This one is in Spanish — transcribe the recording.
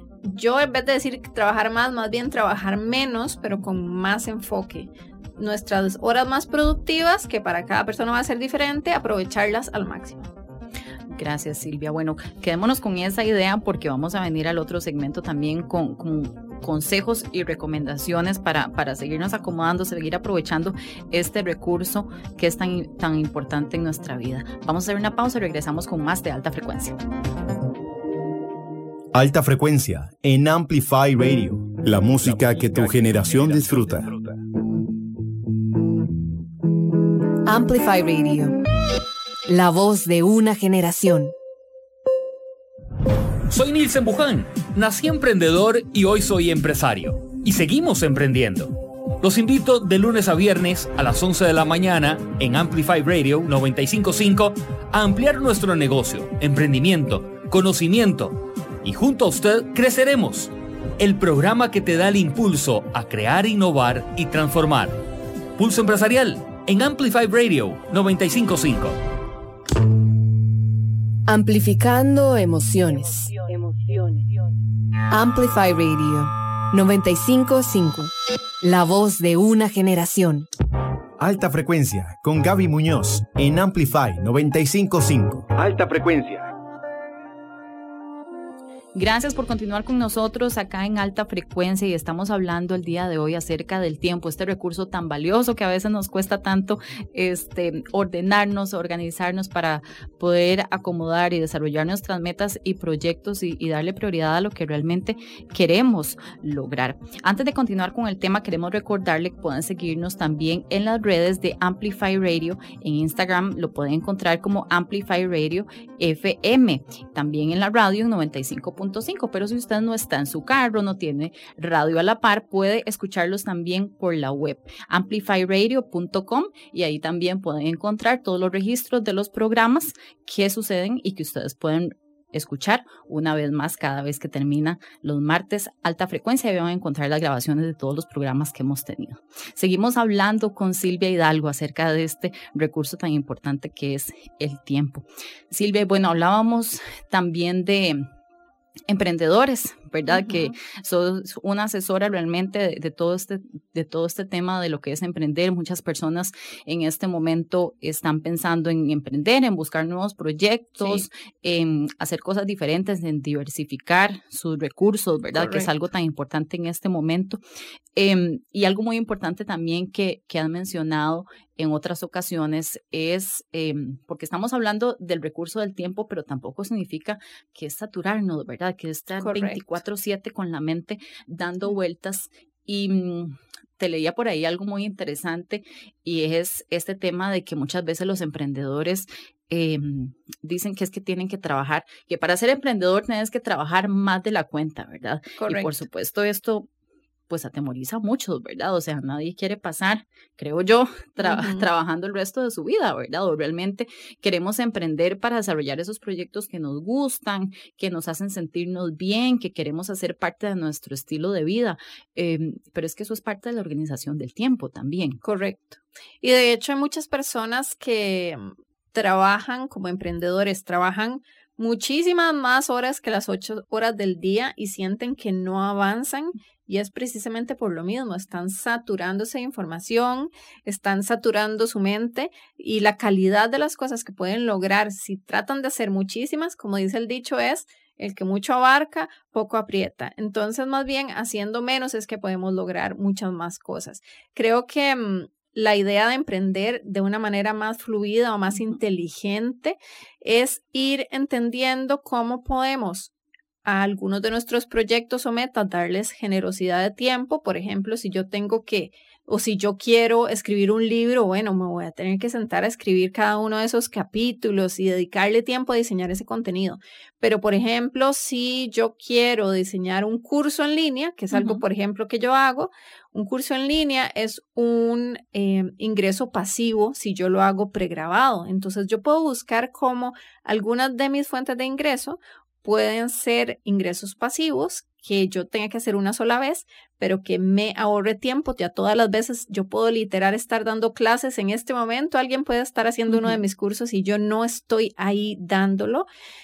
Yo en vez de decir trabajar más, más bien trabajar menos, pero con más enfoque. Nuestras horas más productivas, que para cada persona va a ser diferente, aprovecharlas al máximo. Gracias, Silvia. Bueno, quedémonos con esa idea porque vamos a venir al otro segmento también con, consejos y recomendaciones para, para seguirnos acomodando, seguir aprovechando este recurso que es tan, tan importante en nuestra vida. Vamos a hacer una pausa y regresamos con más de alta frecuencia. Alta frecuencia en Amplify Radio. La música que tu generación disfruta. Amplify Radio. La voz de una generación. Soy Nilsen Buján. Nací emprendedor y hoy soy empresario. Y seguimos emprendiendo. Los invito de lunes a viernes a las 11 de la mañana en Amplify Radio 955 a ampliar nuestro negocio, emprendimiento, conocimiento y junto a usted creceremos. El programa que te da el impulso a crear, innovar y transformar. Pulso Empresarial en Amplify Radio 955. Amplificando emociones. Amplify Radio 955. La voz de una generación. Alta frecuencia con Gaby Muñoz en Amplify 955. Alta frecuencia. Gracias por continuar con nosotros acá en alta frecuencia y estamos hablando el día de hoy acerca del tiempo, este recurso tan valioso que a veces nos cuesta tanto este, ordenarnos, organizarnos para poder acomodar y desarrollar nuestras metas y proyectos y, darle prioridad a lo que realmente queremos lograr. Antes de continuar con el tema, queremos recordarle que pueden seguirnos también en las redes de Amplify Radio. En Instagram lo pueden encontrar como Amplify Radio FM. También en la radio en 95 pero si usted no está en su carro, no tiene radio a la par, puede escucharlos también por la web amplifyradio.com y ahí también pueden encontrar todos los registros de los programas que suceden y que ustedes pueden escuchar una vez más cada vez que termina los martes alta frecuencia y van a encontrar las grabaciones de todos los programas que hemos tenido. Seguimos hablando con Silvia Hidalgo acerca de este recurso tan importante que es el tiempo. Silvia, bueno, hablábamos también de emprendedores, ¿verdad? Que sos una asesora realmente de, todo este, de todo este tema de lo que es emprender. Muchas personas en este momento están pensando en emprender, en buscar nuevos proyectos, en hacer cosas diferentes, en diversificar sus recursos, ¿verdad? Que es algo tan importante en este momento. Em, y algo muy importante también que, que han mencionado en otras ocasiones es, em, porque estamos hablando del recurso del tiempo, pero tampoco significa que es saturarnos, ¿verdad? Que es estar 24/7 con la mente dando vueltas. Y mm, te leía por ahí algo muy interesante y es este tema de que muchas veces los emprendedores em, dicen que es que tienen que trabajar, que para ser emprendedor tienes que trabajar más de la cuenta, ¿verdad? Y por supuesto esto pues atemoriza mucho, ¿verdad? O sea, nadie quiere pasar, creo yo, trabajando el resto de su vida, ¿verdad? O realmente queremos emprender para desarrollar esos proyectos que nos gustan, que nos hacen sentirnos bien, que queremos hacer parte de nuestro estilo de vida. Em, pero es que eso es parte de la organización del tiempo también. Correcto. Y de hecho hay muchas personas que trabajan como emprendedores, trabajan muchísimas más horas que las ocho horas del día y sienten que no avanzan y es precisamente por lo mismo, están saturándose de información, están saturando su mente y la calidad de las cosas que pueden lograr si tratan de hacer muchísimas, como dice el dicho, es el que mucho abarca, poco aprieta. Entonces, más bien, haciendo menos es que podemos lograr muchas más cosas. Creo que mm, la idea de emprender de una manera más fluida o más inteligente es ir entendiendo cómo podemos a algunos de nuestros proyectos o metas darles generosidad de tiempo. Por ejemplo, si yo tengo que, o si yo quiero escribir un libro, bueno, me voy a tener que sentar a escribir cada uno de esos capítulos y dedicarle tiempo a diseñar ese contenido. Pero, por ejemplo, si yo quiero diseñar un curso en línea, que es algo, por ejemplo, que yo hago, un curso en línea es un em, ingreso pasivo si yo lo hago pregrabado. Entonces, yo puedo buscar como algunas de mis fuentes de ingreso pueden ser ingresos pasivos que yo tenga que hacer una sola vez, pero que me ahorre tiempo. Ya todas las veces yo puedo literal estar dando clases en este momento, alguien puede estar haciendo uno de mis cursos y yo no estoy ahí dándolo.